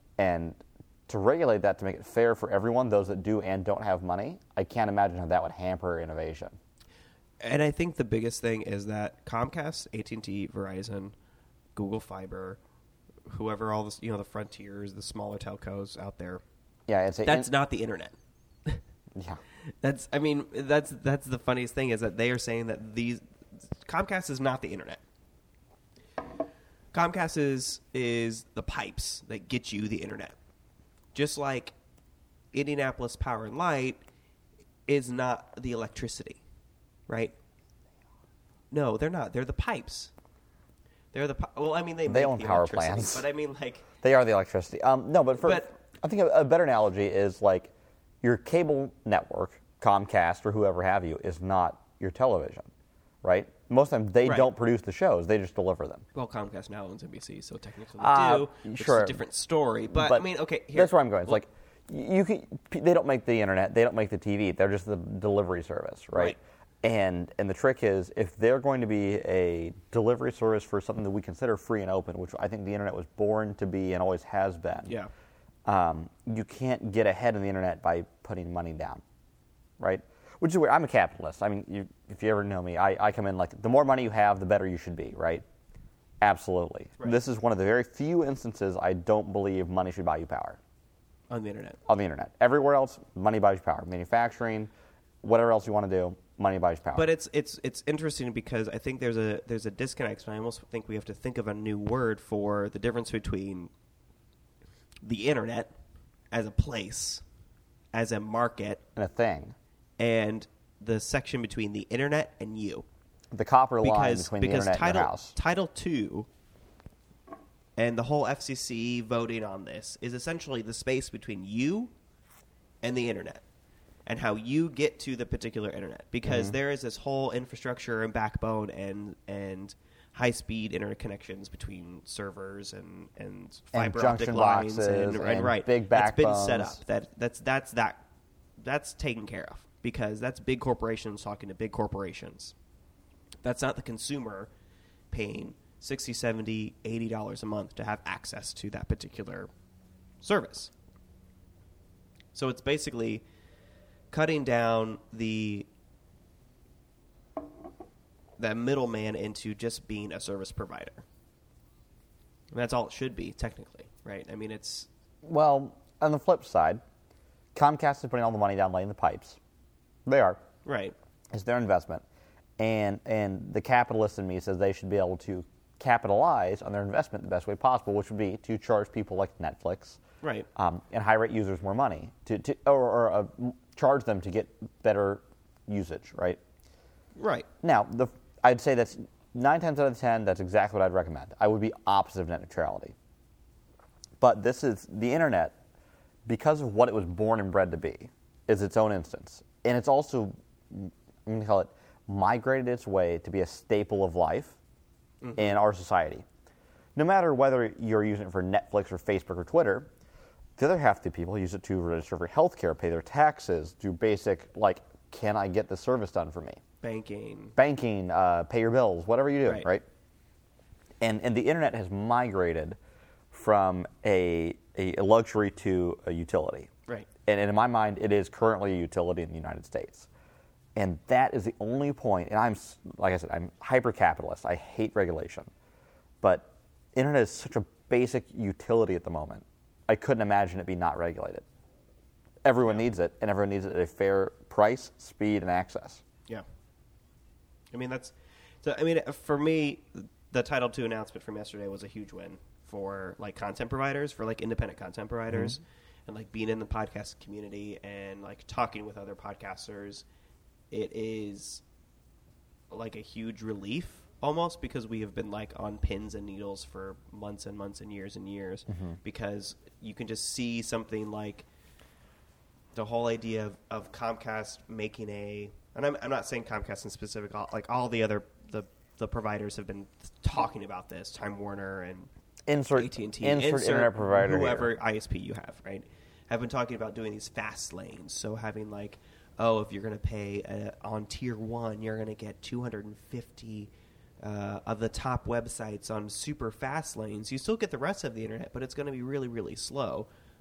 And to regulate that to make it fair for everyone, those that do and don't have money, I can't imagine how that would hamper innovation. and I think the biggest thing is that Comcast, AT and T, Verizon, Google Fiber, whoever all this you know the frontiers, the smaller telcos out there. Yeah, it's a, That's not the internet. yeah. That's I mean that's that's the funniest thing is that they are saying that these Comcast is not the internet. Comcast is is the pipes that get you the internet. Just like Indianapolis Power and Light is not the electricity, right? No, they're not. They're the pipes. They're the pi- well. I mean, they They make own the power electricity, plants. but I mean, like They are the electricity. Um, no, but for But- I think a, a better analogy is like your cable network, Comcast or whoever have you, is not your television, right? Most of the time they Right. don't produce the shows; they just deliver them. well, Comcast now owns NBC, so technically they Uh, do. Which is sure. a different story. But, I mean, okay, here, that's where I'm going. It's like you can, p- they don't make the internet, they don't make the TV. They're just the delivery service, right? Right. And and the trick is if they're going to be a delivery service for something that we consider free and open, which I think the internet was born to be and always has been. Yeah. Um, you can't get ahead in the internet by putting money down, right? Which is where I'm a capitalist. I mean, you, if you ever know me, I, I come in like the more money you have, the better you should be, right? Absolutely. Right. This is one of the very few instances I don't believe money should buy you power on the internet. on the internet. Everywhere else, money buys you power. Manufacturing, whatever else you want to do, money buys you power. But it's it's it's interesting because I think there's a there's a disconnect, and I almost think we have to think of a new word for the difference between the internet as a place, as a market, and a thing. and the section between the internet and you. The copper line Because between the because internet and title your house. Title Two and the whole FCC voting on this is essentially the space between you and the internet and how you get to the particular internet because Mm-hmm. there is this whole infrastructure and backbone and and high speed internet connections between servers and and And fiber optic junction lines and, boxes and right big that's been set backbones. up that that's that's that that's taken care of because that's big corporations talking to big corporations that's not the consumer paying 60 70 80 dollars a month to have access to that particular service so it's basically cutting down the that middleman into just being a service provider and that's all it should be technically right i mean it's Well, on the flip side, Comcast is putting all the money down laying the pipes. They are. right It's their investment. And and the capitalist in me says they should be able to capitalize on their investment the best way possible, which would be to charge people like Netflix Right. um, and high rate users more money to, to or, or uh, m- charge them to get better usage, right? right Now, the, I'd say that's nine times out of ten, that's exactly what I'd recommend. I would be opposite of net neutrality. But this is the internet, because of what it was born and bred to be, is its own instance. And it's also, I'm going to call it, migrated its way to be a staple of life in our society. no matter whether you're using it for Netflix or Facebook or Twitter, the other half of the people use it to register for healthcare, pay their taxes, do basic, like, can I get this service done for me? Banking. Banking, uh, pay your bills, whatever you do, Right. right? And, and the internet has migrated from a, a luxury to a utility. Right. And in my mind, it is currently a utility in the United States. And that is the only point, and I'm, s- like I said, I'm hyper capitalist. I hate regulation. But internet is such a basic utility at the moment. I couldn't imagine it be not regulated. Everyone needs it, and everyone needs it at a fair price, speed, and access. Yeah. I mean that's so I mean for me the Title II announcement from yesterday was a huge win for like content providers, for like independent content providers and like being in the podcast community and like talking with other podcasters. It is like a huge relief almost because we have been like on pins and needles for months and months and years and years because you can just see something like the whole idea of, of Comcast making a and I'm, I'm not saying Comcast in specific all, like all the other the the providers have been talking about this Time Warner and Insert, AT&T insert, internet provider. here. whoever ISP you have right have been talking about doing these fast lanes so having like oh if you're going to pay uh, on tier 1 you're going to get 250 uh, of the top websites on super fast lanes you still get the rest of the internet but it's going to be really really slow